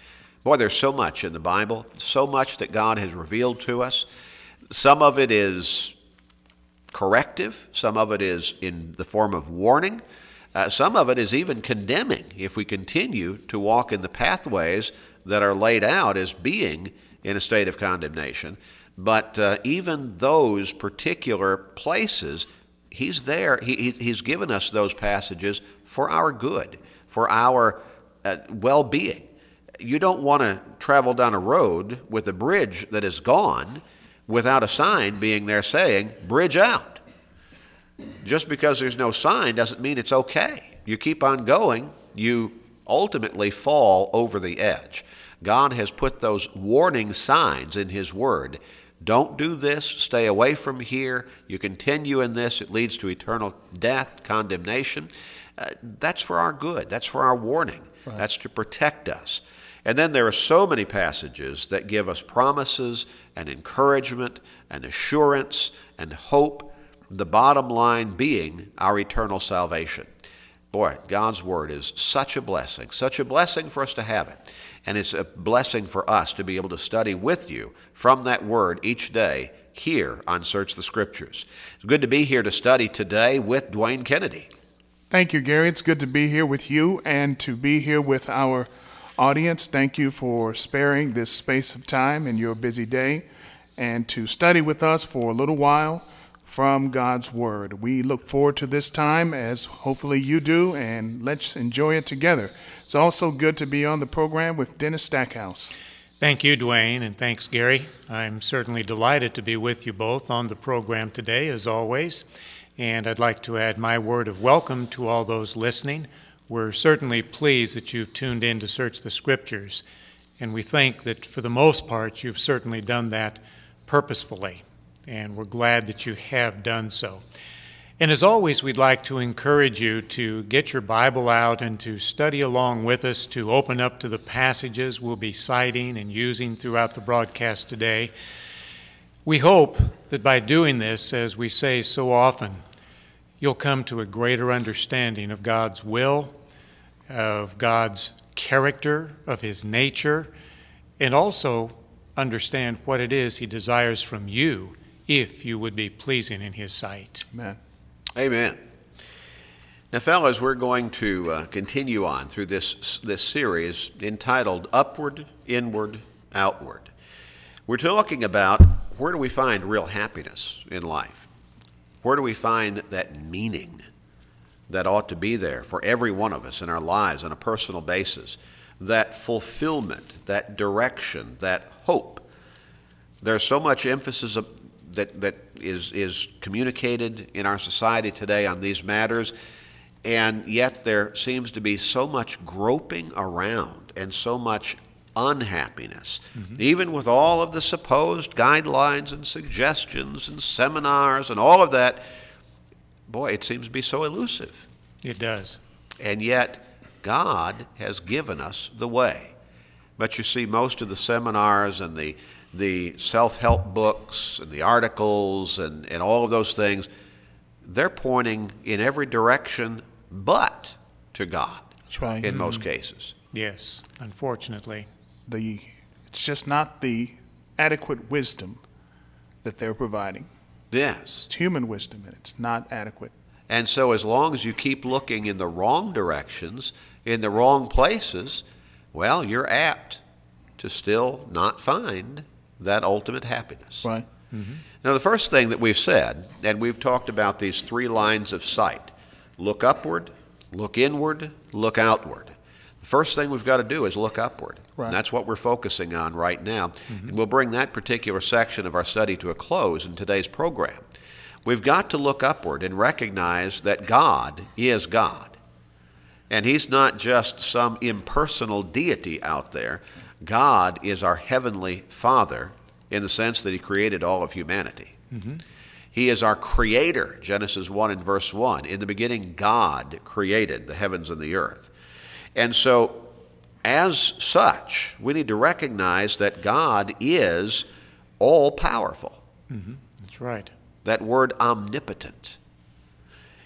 Boy, there's so much in the Bible, so much that God has revealed to us. Some of it is corrective, some of it is in the form of warning, uh, some of it is even condemning if we continue to walk in the pathways that are laid out as being in a state of condemnation. But uh, even those particular places, He's there. He, he's given us those passages for our good, for our uh, well being. You don't want to travel down a road with a bridge that is gone without a sign being there saying, bridge out. Just because there's no sign doesn't mean it's okay. You keep on going, you ultimately fall over the edge. God has put those warning signs in His Word. Don't do this, stay away from here. You continue in this, it leads to eternal death, condemnation. Uh, that's for our good, that's for our warning, right. that's to protect us. And then there are so many passages that give us promises and encouragement and assurance and hope, the bottom line being our eternal salvation. Boy, God's Word is such a blessing, such a blessing for us to have it. And it's a blessing for us to be able to study with you from that Word each day here on Search the Scriptures. It's good to be here to study today with Dwayne Kennedy. Thank you, Gary. It's good to be here with you and to be here with our Audience, thank you for sparing this space of time in your busy day and to study with us for a little while from God's Word. We look forward to this time as hopefully you do, and let's enjoy it together. It's also good to be on the program with Dennis Stackhouse. Thank you, Dwayne, and thanks, Gary. I'm certainly delighted to be with you both on the program today, as always. And I'd like to add my word of welcome to all those listening. We're certainly pleased that you've tuned in to search the scriptures, and we think that for the most part you've certainly done that purposefully, and we're glad that you have done so. And as always, we'd like to encourage you to get your Bible out and to study along with us, to open up to the passages we'll be citing and using throughout the broadcast today. We hope that by doing this, as we say so often, you'll come to a greater understanding of God's will of God's character, of His nature, and also understand what it is He desires from you if you would be pleasing in His sight. Amen. Amen. Now, fellows, we're going to uh, continue on through this, this series entitled Upward, Inward, Outward. We're talking about where do we find real happiness in life? Where do we find that meaning? that ought to be there for every one of us in our lives on a personal basis. That fulfillment, that direction, that hope. There's so much emphasis that, that is, is communicated in our society today on these matters, and yet there seems to be so much groping around and so much unhappiness. Mm-hmm. Even with all of the supposed guidelines and suggestions and seminars and all of that, boy, it seems to be so elusive. It does. And yet, God has given us the way. But you see, most of the seminars and the, the self help books and the articles and, and all of those things, they're pointing in every direction but to God. That's right. In mm-hmm. most cases. Yes, unfortunately. The, it's just not the adequate wisdom that they're providing. Yes. It's human wisdom, and it's not adequate. And so, as long as you keep looking in the wrong directions, in the wrong places, well, you're apt to still not find that ultimate happiness. Right. Mm-hmm. Now, the first thing that we've said, and we've talked about these three lines of sight look upward, look inward, look outward. First thing we've got to do is look upward. Right. And that's what we're focusing on right now. Mm-hmm. And we'll bring that particular section of our study to a close in today's program. We've got to look upward and recognize that God is God. And He's not just some impersonal deity out there. God is our heavenly Father in the sense that He created all of humanity. Mm-hmm. He is our creator, Genesis 1 and verse 1. In the beginning, God created the heavens and the earth. And so, as such, we need to recognize that God is all powerful. Mm-hmm. That's right. That word omnipotent.